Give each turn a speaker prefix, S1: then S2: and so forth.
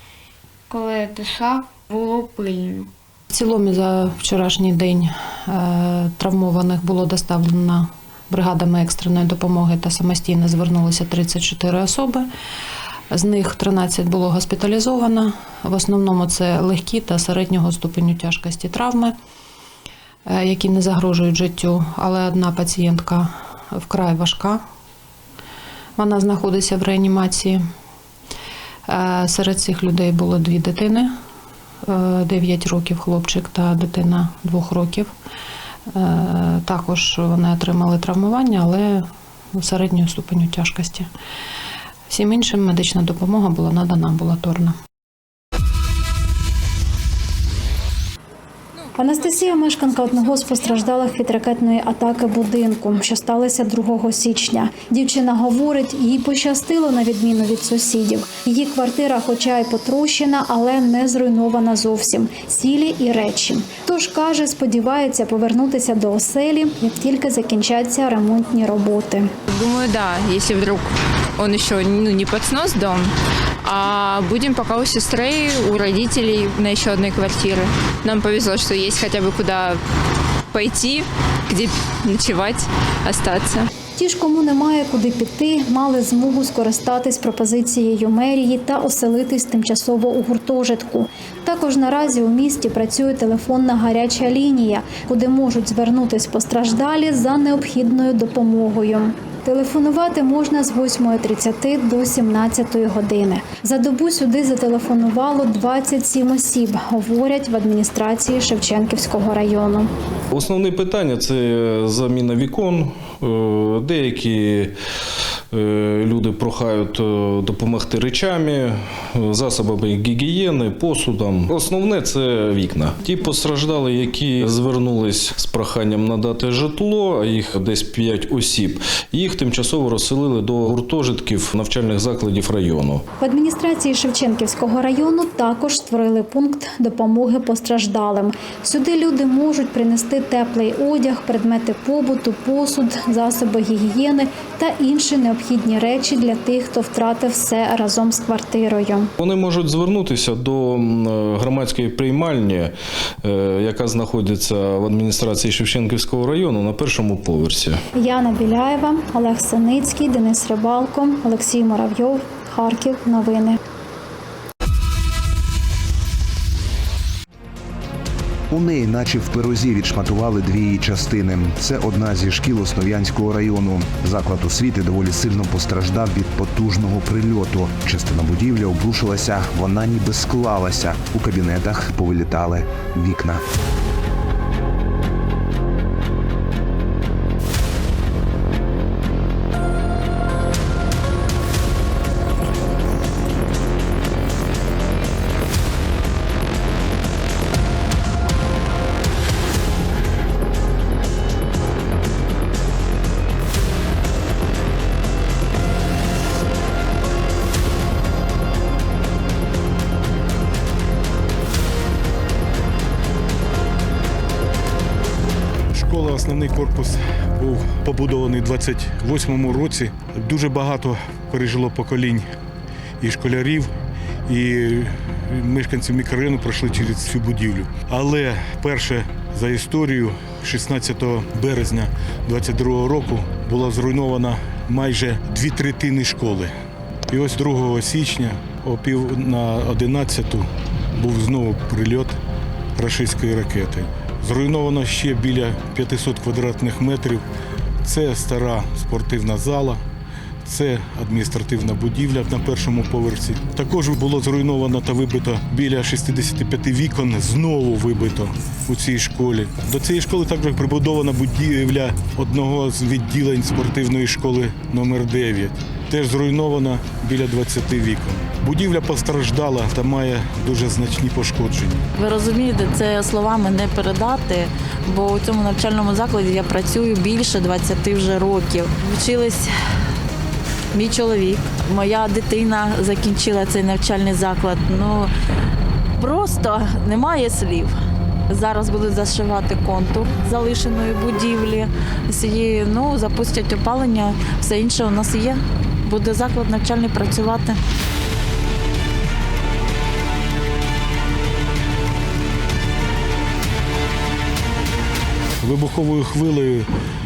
S1: коли я дишав, було пильно.
S2: В цілому за вчорашній день е, травмованих було доставлено бригадами екстреної допомоги та самостійно звернулося 34 особи. З них 13 було госпіталізовано. В основному це легкі та середнього ступеню тяжкості травми, е, які не загрожують життю. Але одна пацієнтка вкрай важка. Вона знаходиться в реанімації. Е, Серед цих людей було дві дитини. 9 років хлопчик та дитина 2 років. Е, Також вони отримали травмування, але середнього ступеню тяжкості. Всім іншим медична допомога була надана амбулаторно.
S3: Анастасія, мешканка одного з постраждалих від ракетної атаки будинку, що сталося 2 січня. Дівчина говорить, їй пощастило на відміну від сусідів. Її квартира, хоча й потрощена, але не зруйнована зовсім. Цілі і речі. Тож каже, сподівається повернутися до оселі, як тільки закінчаться ремонтні роботи.
S4: Думаю, да, если вдруг он еще ну, не под снос дом, а будем пока у сестры, у родителей на еще одной квартиры. Нам повезло, что есть хотя бы куда пойти, где ночевать, остаться.
S3: Ті ж, кому немає куди піти, мали змогу скористатись пропозицією мерії та оселитись тимчасово у гуртожитку. Також наразі у місті працює телефонна гаряча лінія, куди можуть звернутись постраждалі за необхідною допомогою. Телефонувати можна з 8.30 до 17 години. За добу сюди зателефонувало 27 осіб, говорять в адміністрації Шевченківського району.
S5: Основне питання це заміна вікон. Е, Деякі люди прохають е, допомогти речами, е, засобами гігієни, посудом. Основне це вікна. Ті постраждали, які звернулись з проханням надати житло, а їх десь 5 осіб. Їх тимчасово розселили до гуртожитків навчальних закладів району.
S3: В адміністрації Шевченківського району також створили пункт допомоги постраждалим. Сюди люди можуть принести теплий одяг, предмети побуту, посуд, засоби гігієни та інші необхідні речі для тих, хто втратив все разом з квартирою.
S5: Вони можуть звернутися до е, громадської приймальні, е, яка знаходиться в адміністрації Шевченківського району на першому поверсі.
S3: Яна Біляєва, Олег Синицький, Денис Рибалко, Олексій Муравйов, Харків. Новини.
S6: У неї, наче в пирозі, відшматували дві її частини. Це одна зі шкіл Основ'янського району. Заклад освіти доволі сильно постраждав від потужного прильоту. Частина будівлі обрушилася, вона ніби склалася. У кабінетах повилітали вікна.
S7: Школа, корпус був побудований у 28-му році. Дуже багато пережило поколінь і школярів, і мешканців мікрорайону пройшли через цю будівлю. Але перше за історію, 16 березня 22 року, була зруйнована майже дві третини школи. І ось 2 січня о пів на 11 був знову прильот рашистської ракети. Зруйновано ще біля 500 квадратних метрів. Це стара спортивна зала, це адміністративна будівля на першому поверсі. Також було зруйновано та вибито біля 65 вікон, знову вибито у цій школі. До цієї школи також прибудована будівля одного з відділень спортивної школи номер 9 Теж зруйнована біля 20 вікон. Будівля постраждала та має дуже значні пошкодження.
S8: Ви розумієте, це словами не передати, бо у цьому навчальному закладі я працюю більше 20 вже років. Вчились мій чоловік, моя дитина закінчила цей навчальний заклад. Ну просто немає слів. Зараз будуть зашивати контур залишеної будівлі. Цієї, ну, запустять опалення, все інше у нас є. Буде заклад навчальний працювати.
S7: Вибуховою хвилею